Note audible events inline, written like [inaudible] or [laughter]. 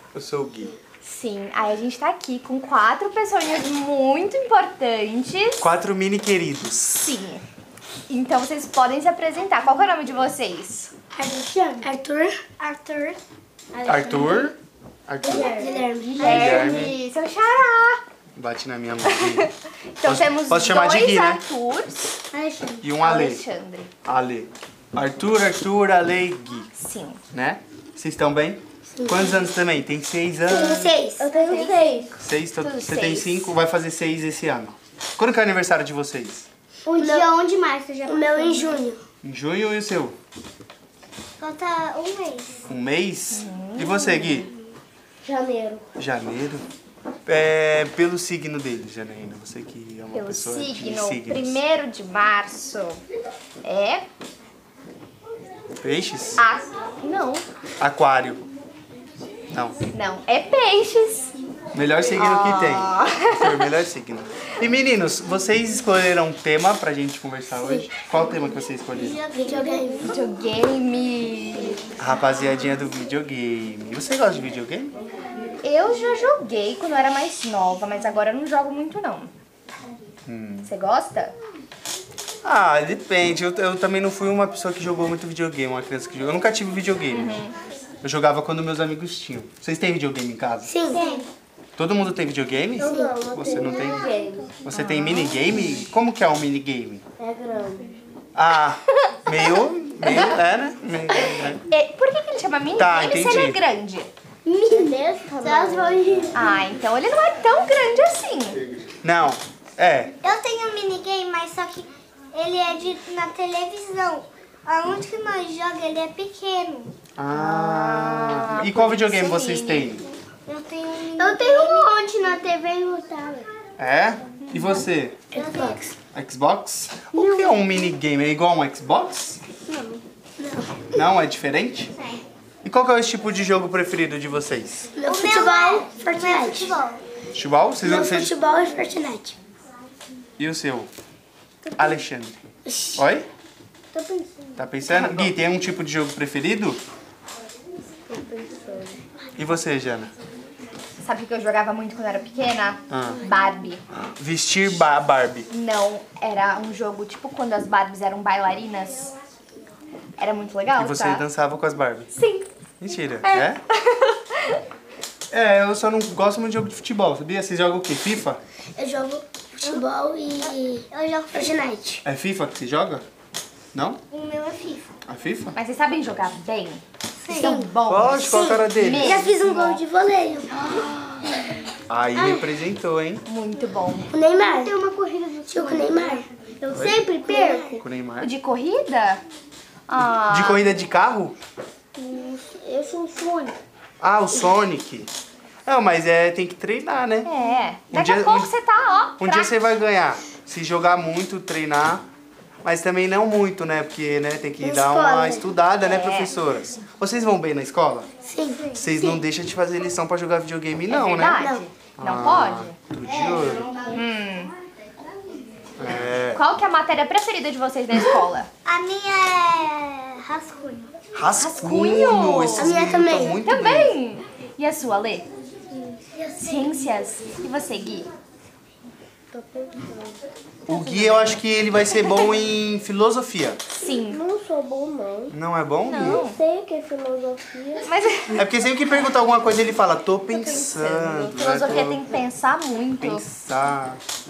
Eu sou o Gui. sim, aí a gente tá aqui com quatro pessoinhas muito importantes. Quatro mini queridos. Sim. Então vocês podem se apresentar. Qual que é o nome de vocês? Alexandre. Arthur. Arthur. Arthur. Arthur. Guilherme. Guilherme. Guilherme, seu xará! Bate na minha [laughs] mão. Gui. Então Posso- temos posso chamar de dois Gui, né? Arthurs. Alexandre. E um Ale. Alexandre. Ale. Arthur, Arthur, Ale e Gui. Sim. Né? Vocês estão bem? Quantos anos também? Tem seis anos. Seis. Eu tenho seis. Seis? tô- Tudo Você tem seis. cinco? Vai fazer seis esse ano. Quando que é o aniversário de vocês? O dia 1 de março já O meu em junho. Em junho e o seu? Falta um mês. Um mês? E você, Gui? Janeiro. Janeiro? É, pelo signo dele, Janaína. Você que é uma Pelo pessoa de signo, signos. 1 de março é Peixes? a... Não, Aquário. Não. não, é peixes. Melhor signo que tem. Foi o melhor signo. E meninos, vocês escolheram um tema pra gente conversar hoje? Qual o tema que vocês escolheram? Videogame. Videogame. A rapaziadinha do videogame. Você gosta de videogame? Eu já joguei quando eu era mais nova, mas agora eu não jogo muito não. Hum. Você gosta? Ah, depende. Eu, eu também não fui uma pessoa que jogou muito videogame, uma criança que jogou. Eu nunca tive videogame. Eu jogava quando meus amigos tinham. Vocês têm videogame em casa? Sim. Todo mundo tem videogame? Eu Ah. não. Você não tem? Você tem minigame? Como que é um minigame? É grande. Ah, meio. [laughs] meio. É, né? Meio, né? E É, por que, que ele chama mini Tá, game se ele é entendi. grande? é Minha. Só as mãos. Ah, então ele não é tão grande assim. Não. É, Eu tenho um minigame, mas só que ele é de, na televisão. Aonde que nós joga, ele é pequeno. Ah, e qual videogame vocês têm? Eu tenho um minigame. Eu tenho um monte na TV e no tablet. É? E você? Xbox. Xbox? O que é um minigame? É igual um Xbox? Não. Não é diferente? E qual que é o tipo de jogo preferido de vocês? Meu meu futebol. é- Mas Fortnite. futebol. Futebol? Vocês Meu vocês- futebol é Fortnite. E o seu? Alexandre. Oi? Tô pensando. Tá pensando? Gui, tem um tipo de jogo preferido? E você, Jana? Sabe o que eu jogava muito quando eu era pequena? Ah. Barbie. Vestir ba Barbie. Não, era um jogo tipo quando as Barbies eram bailarinas. Era muito legal, E você tá? dançava com as Barbies. Sim. Mentira, é? É, eu só não gosto muito de jogo de futebol, sabia? Vocês jogam o quê? FIFA? Eu jogo futebol e Eu jogo Fortnite. É FIFA que se joga? Não? O meu é FIFA. A FIFA? Mas vocês sabem jogar bem? Vocês são bons? Lógico, qual a cara dele? Mesmo. Já fiz um gol de voleio. Aí representou, hein? Muito bom. O Neymar. Tem uma corrida no Tio com o Neymar. Eu sempre perco. Com o Neymar. O de corrida? Ah, De corrida de carro? Eu sou o fone. Ah, o Sonic. Não, mas é, tem que treinar, né? é. Um Daqui dia- a pouco um- você tá, ó. Um dia você vai ganhar. Se jogar muito, treinar. Mas também não muito, né? Porque né, tem que Na dar uma escola. estudada, né, É. professoras? Vocês vão bem na escola? Sim. Vocês não deixam de fazer lição pra jogar videogame, não, não, é né? verdade? Não, Ah, pode? Hum. Tudo de ouro. É. Qual que é a matéria preferida de vocês na [laughs] escola? A minha é rascunho. Rascunho! A Esses minha meninos também. tão muito bem. Também! E a sua, Lê? Ciências. E você, Gui? O Gui, eu acho que ele vai ser [laughs] bom em filosofia. Sim. Não sou bom, não. Não é bom, Não. Sei o que é filosofia. Mas Gui? É porque sempre que pergunta alguma coisa, ele fala, tô pensando. né? filosofia Tô tem que pensar muito. Pensar.